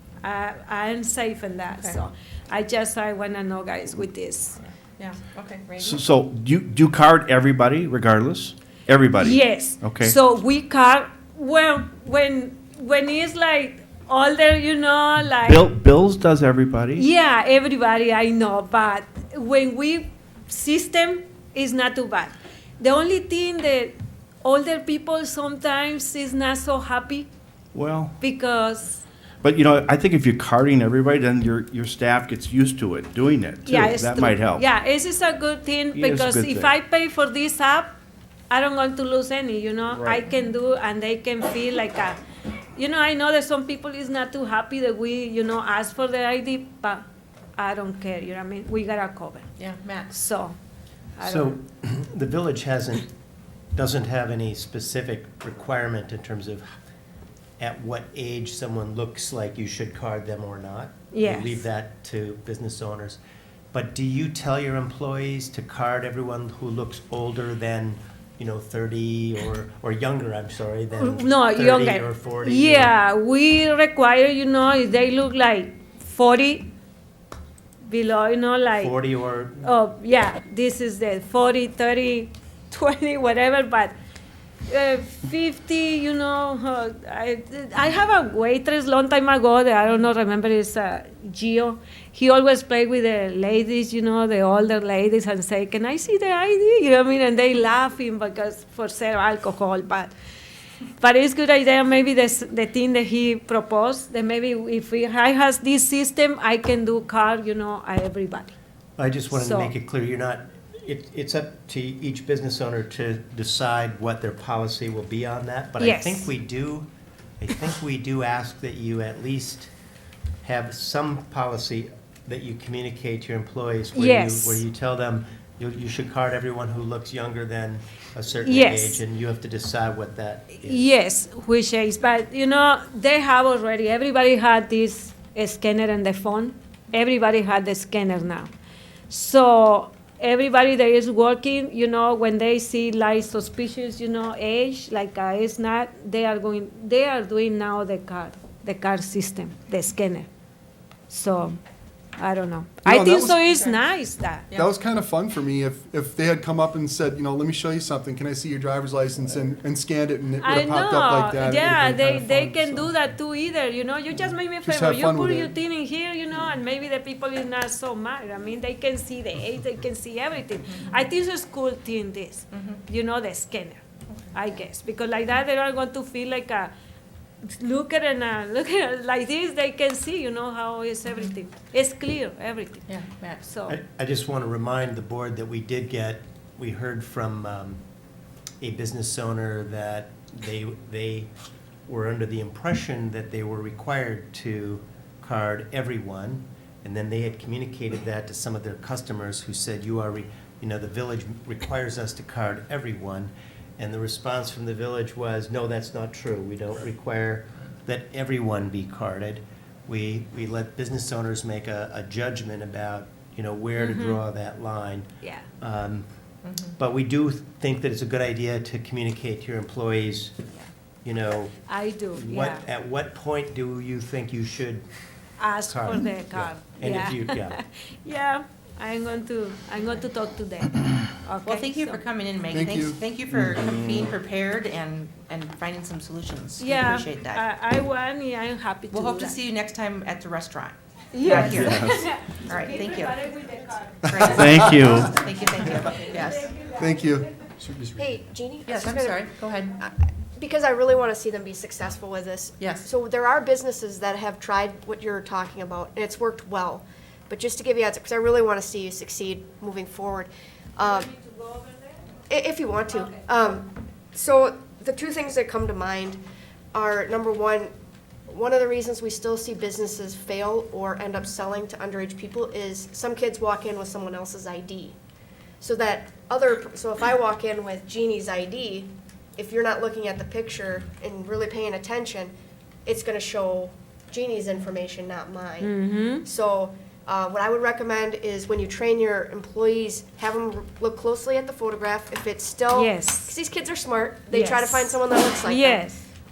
I, I'm safe in that, Okay. so I just, I wanna know guys with this. Yeah, okay, So, Randy. so you, do you card everybody regardless? Everybody? Yes. Okay. So we car, well, when, when it's like older, you know, like. Bill, Bills does everybody? Yeah, everybody I know, but when we system is not too bad. The only thing that older people sometimes is not so happy Well, because but you know, I think if you're carding everybody, then your, your staff gets used to it, doing it too. yeah, it's That too- might help. Yeah, this is a good thing It is a because good if thing. I pay for this app, I don't want to lose any. You know, I Right. can do and they can feel like a. You know, I know that some people is not too happy that we, you know, ask for their ID, but I don't care. You know what I mean? We got a cover, Yeah, Max. so. I So don't- the village hasn't, doesn't have any specific requirement in terms of at what age someone looks like you should card them or not? We Yes. Leave that to business owners. But do you tell your employees to card everyone who looks older than, you know, thirty or, or younger, I'm sorry, than no thirty younger or forty? or- yeah we require you know if they look like 40 below you know like Forty or, oh yeah this is the 40 30 20 whatever but uh, 50 you know uh, I, I have a waitress long time ago that i don't know remember is uh, gio he always played with the ladies you know the older ladies and say can i see the id you know what i mean and they laughing because for sale alcohol but but it's good idea maybe this, the thing that he proposed that maybe if we, i has this system i can do card you know uh, everybody I just wanted to So- make it clear, you're not, it, it's up to each business owner to decide what their policy will be on that. But I Yes. think we do, I think we do ask that you at least have some policy that you communicate to your employees. where you- Yes. Where you tell them, you, you should card everyone who looks younger than a certain Yes. age. And you have to decide what that is. Yes, which is, but you know, they have already, everybody had this scanner and the phone. Everybody had the scanner now. So everybody that is working, you know, when they see like suspicious, you know, age, like uh, it's not, they are going, they are doing now the card, the card system, the scanner. So, I don't know. I that think was- so it's nice that. Yeah. That was kind of fun for me. If if they had come up and said, you know, let me show you something. Can I see your driver's license and, and scanned it and it would I have popped up like know. that. it yeah, would've been they kinda they fun, can so. do that too. Either you know, you just make me a Just favor. have You fun put with your it. thing in here, you know, and maybe the people is not so mad. I mean, they can see the age, they can see everything. I think it's a cool thing. This, you know, the scanner, I guess, because like that they are going to feel like a look at and a look at like this. They can see, you know, how is everything. It's clear everything. Yeah, Max. So I, I just want to remind the board that we did get, we heard from um, a business owner that they, they were under the impression that they were required to card everyone, and then they had communicated that to some of their customers who said, you are, re- you know, the village requires us to card everyone. And the response from the village was, no, that's not true. We don't require that everyone be carded. We, we let business owners make a, a judgment about, you know, where Mm-hmm. to draw that line. yeah. Um, Mm-hmm. But we do think that it's a good idea to communicate to your employees, you know, I do, what, yeah. at what point do you think you should, Ask for Card, the yeah. card. And yeah. if you- yeah. Yeah, I'm going to, I'm going to talk to them. Well, Okay, thank you for so- coming in, Megan. Thank Thanks, you. thank you for being prepared and, and finding some solutions. We Yeah, appreciate that. I, I want, yeah, I'm happy to We'll do hope to that. see you next time at the restaurant. Yes. here. All right, thank you. Be prepared with the card. Great. Thank you. Thank you, thank you. Yes. Thank you. Hey, Jeannie? I was Yes, just I'm gonna- sorry. Go ahead. Because I really want to see them be successful with this. Yes. So there are businesses that have tried what you're talking about, and it's worked well. But just to give you a, because I really want to see you succeed moving forward. Um, I- If you want to. Um, so the two things that come to mind are, number one, one of the reasons we still see businesses fail or end up selling to underage people is some kids walk in with someone else's ID. So that other, so if I walk in with Jeannie's ID, if you're not looking at the picture and really paying attention, it's gonna show Jeannie's information, not mine. So, uh, what I would recommend is when you train your employees, have them look closely at the photograph, if it's still. Yes. Cause these kids are smart, they try to Yes. find someone that looks like them. Yes.